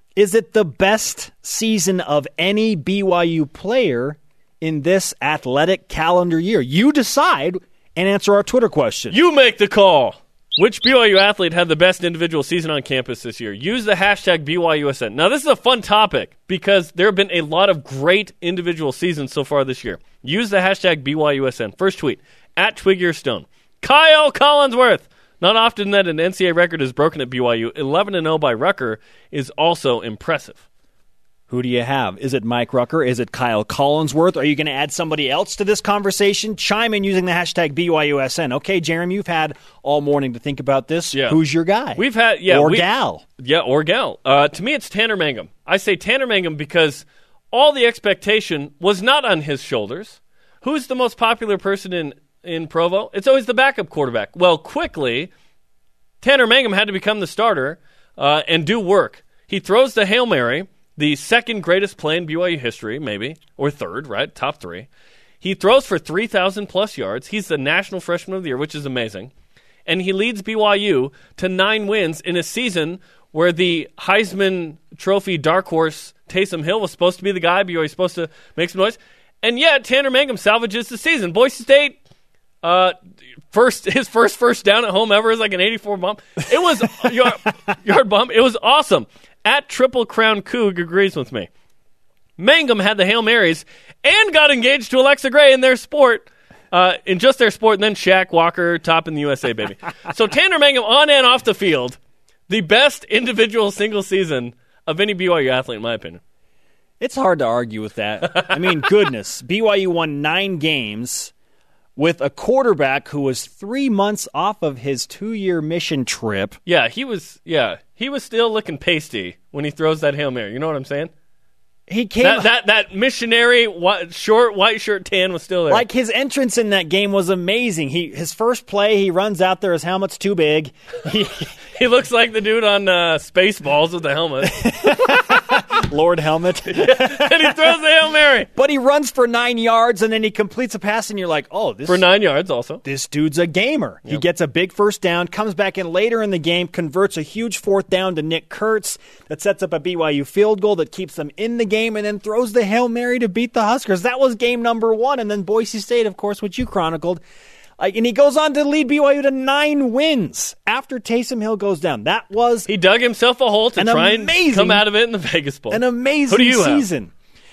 is it the best season of any BYU player in this athletic calendar year? You decide and answer our Twitter question. You make the call. Which BYU athlete had the best individual season on campus this year? Use the hashtag BYUSN. Now, this is a fun topic because there have been a lot of great individual seasons so far this year. Use the hashtag BYUSN. First tweet at Twiggier Stone. Kyle Collinsworth. Not often that an NCAA record is broken at BYU. 11 0 by Rucker is also impressive. Who do you have? Is it Mike Rucker? Is it Kyle Collinsworth? Are you going to add somebody else to this conversation? Chime in using the hashtag BYUSN. Okay, Jeremy, you've had all morning to think about this. Yeah. Who's your guy? We've had yeah, or we- gal. Yeah, or gal. Uh, to me, it's Tanner Mangum. I say Tanner Mangum because all the expectation was not on his shoulders. Who's the most popular person in, in Provo? It's always the backup quarterback. Well, quickly, Tanner Mangum had to become the starter uh, and do work. He throws the Hail Mary, the second greatest play in BYU history, maybe, or third, right? Top three. He throws for 3,000 plus yards. He's the National Freshman of the Year, which is amazing. And he leads BYU to nine wins in a season where the Heisman Trophy dark horse Taysom Hill was supposed to be the guy. BYU was supposed to make some noise. And yet, Tanner Mangum salvages the season. Boise State uh, first his first first down at home ever is like an 84 bump. It was yard, yard bump. It was awesome. At Triple Crown Coug agrees with me. Mangum had the Hail Marys and got engaged to Alexa Gray in their sport. Uh, in just their sport, and then Shaq Walker top in the USA, baby. so Tanner Mangum on and off the field, the best individual single season of any BYU athlete, in my opinion. It's hard to argue with that. I mean, goodness. BYU won nine games with a quarterback who was three months off of his two year mission trip. Yeah, he was. Yeah, he was still looking pasty when he throws that hail mary. You know what I'm saying? He came That that that missionary white, short white shirt tan was still there. like his entrance in that game was amazing. He his first play, he runs out there, his helmet's too big. He, he looks like the dude on uh, Spaceballs with the helmet, Lord helmet. and he throws the hail mary but he runs for nine yards and then he completes a pass, and you're like, oh, this for nine yards. Also, this dude's a gamer. He gets a big first down, comes back in later in the game, converts a huge fourth down to Nick Kurtz that sets up a BYU field goal that keeps them in the game, and then throws the Hail Mary to beat the Huskers. That was game number one. And then Boise State, of course, which you chronicled. Like, and he goes on to lead BYU to nine wins after Taysom Hill goes down. That was he dug himself a hole to try amazing- and come out of it in the Vegas Bowl. an amazing do have? season.